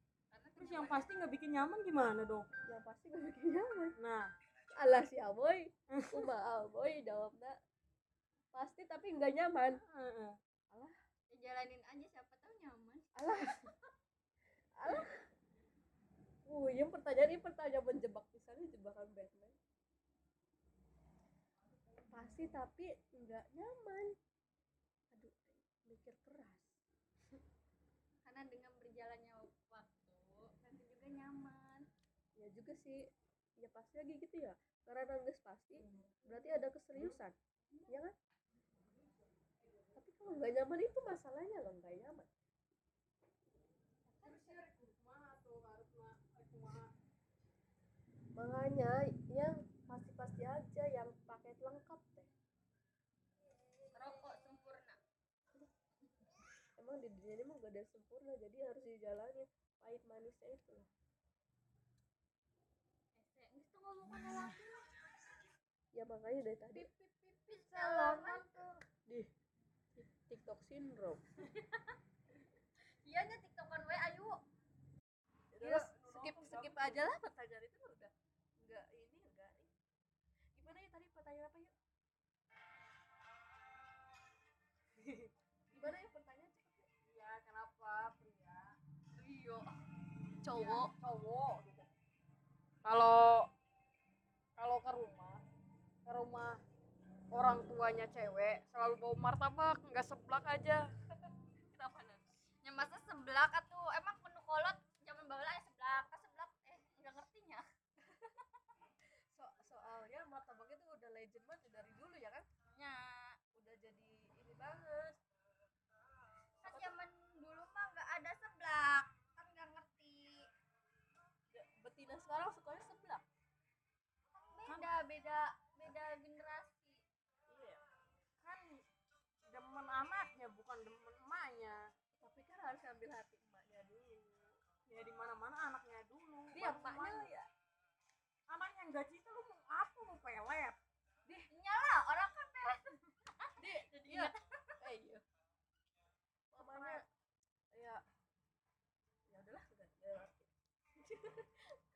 karena terus yang pasti nggak bikin nyaman gimana dong yang pasti gak bikin nyaman nah alah si aboy kumaha aboy jawabnya pasti tapi nggak nyaman eh, eh. ya jalanin aja siapa tahu nyaman alah alah uh yang pertanyaan ini pertanyaan menjebak misalnya jebakan Batman pasti tapi nggak nyaman aduh mikir keras karena dengan berjalannya waktu nanti juga nyaman ya juga sih ya pasti lagi gitu ya karena nangis pasti berarti ada keseriusan ya kan tapi kalau nggak nyaman itu masalahnya loh nggak nyaman makanya yang pasti-pasti aja yang paket lengkap deh rokok sempurna emang di dunia ini mah gak ada yang sempurna jadi harus dijalani pahit manisnya itu Ese, itu ngomong kena lagi ya makanya dari tadi pipis pipis salaman tuh di TikTok syndrome iya nya tiktokan we ayu terus iya, skip skip aja lah pertanyaan itu udah nggak ini nggak ini gimana ya tadi pertanyaan apa yuk gimana ya pertanyaan ya kenapa pria Iya, Rio cowok cowok gitu. kalau kalau ke rumah ke rumah orang tuanya cewek selalu bawa martabak nggak seblak aja kenapa nan ya masa seblak atuh emang menu kolot ya, zaman bawala eh seblak kan seblak eh nggak ngertinya so soal ya kan? banget kan zaman dulu mah nggak ada seblak kan nggak ngerti Ya, betina sekarang sukanya sebelah beda beda beda generasi iya kan demen anaknya bukan demen emaknya tapi kan harus ambil hati emaknya dulu ya di mana mana anaknya dulu dia baru emaknya emaknya. ya anak yang gaji itu lu mau apa mau pelet iyalah orang kan pelet dia dia eh iya mamanya ya ya udahlah udah nggak ngerti